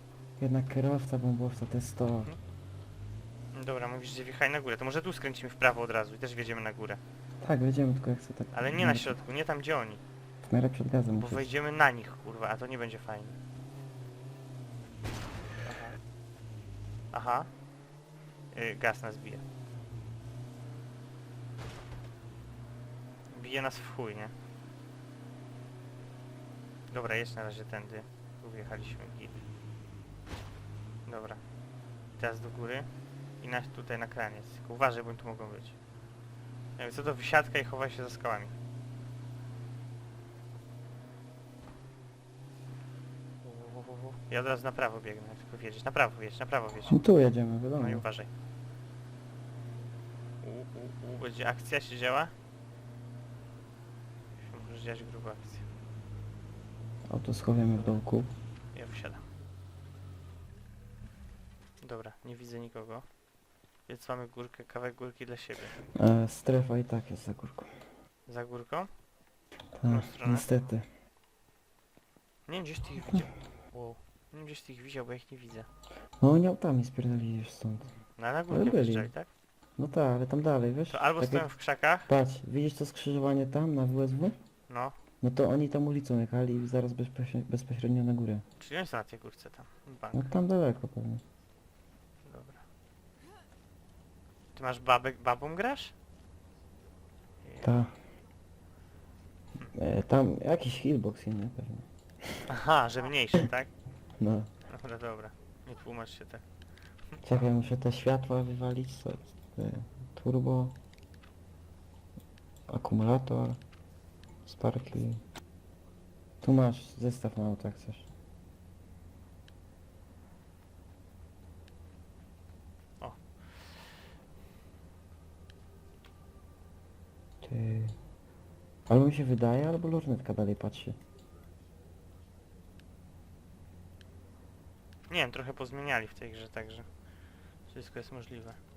Jednak kierowca, bombowca, to jest to. Dobra, mówisz, że wjechaj na górę. To może tu skręcimy w prawo od razu i też wjedziemy na górę. Tak, wejdziemy tylko jak chcę tak. Ale nie na środku, nie tam gdzie oni. W miarę przed gazem. Bo wejdziemy na nich, kurwa, a to nie będzie fajnie. Aha. Aha. Y, gaz nas bije. Bije nas w chuj, nie? Dobra, jedź na razie tędy. Tu wjechaliśmy, git. Dobra. Teraz do góry. I tutaj na kraniec. Tylko uważaj, bo tu mogą być. Co to wysiadka i chowaj się za skałami. Ja od razu na prawo biegnę, tylko wiedzieć. Na prawo wiedzieć, na prawo wiedzieć. No tu jedziemy, wiadomo. No i uważaj. U, u, u, będzie akcja się działa? Się Może dziać gruba akcja. Auto schowiemy w dołku. Ja wysiadam. Dobra, nie widzę nikogo. Więc mamy górkę, kawałek górki dla siebie. E, strefa i tak jest za górką. Za górką? Tak, stronę? niestety. Nie wiem gdzieś ty ich widział. Wow. Nie wiem gdzieś ty ich widział, bo ja ich nie widzę. No oni autami spierdolili już stąd. No ale na Ale górkę byli. wyjeżdżali, tak? No tak, ale tam dalej, wiesz? To albo tak stoją jak- w krzakach, Patrz, widzisz to skrzyżowanie tam na WSW? no. No to oni tam ulicą jechali i zaraz bezpośrednio, bezpośrednio na górę. Czyli oni są na tej górce tam. Bank. No tam daleko pewnie. Dobra. Ty masz babek, babą grasz? Je- Ta. E, tam jakiś hitbox inny pewnie. Aha, że mniejszy, tak? No. Dobra, dobra. Nie tłumacz się tak. Czekaj, muszę te światła wywalić. Te turbo. Akumulator. Sparki. Tu masz zestaw na auto jak chcesz. O. Ty. Albo mi się wydaje, albo lornetka dalej patrzy. Nie wiem, trochę pozmieniali w tej grze, także wszystko jest możliwe.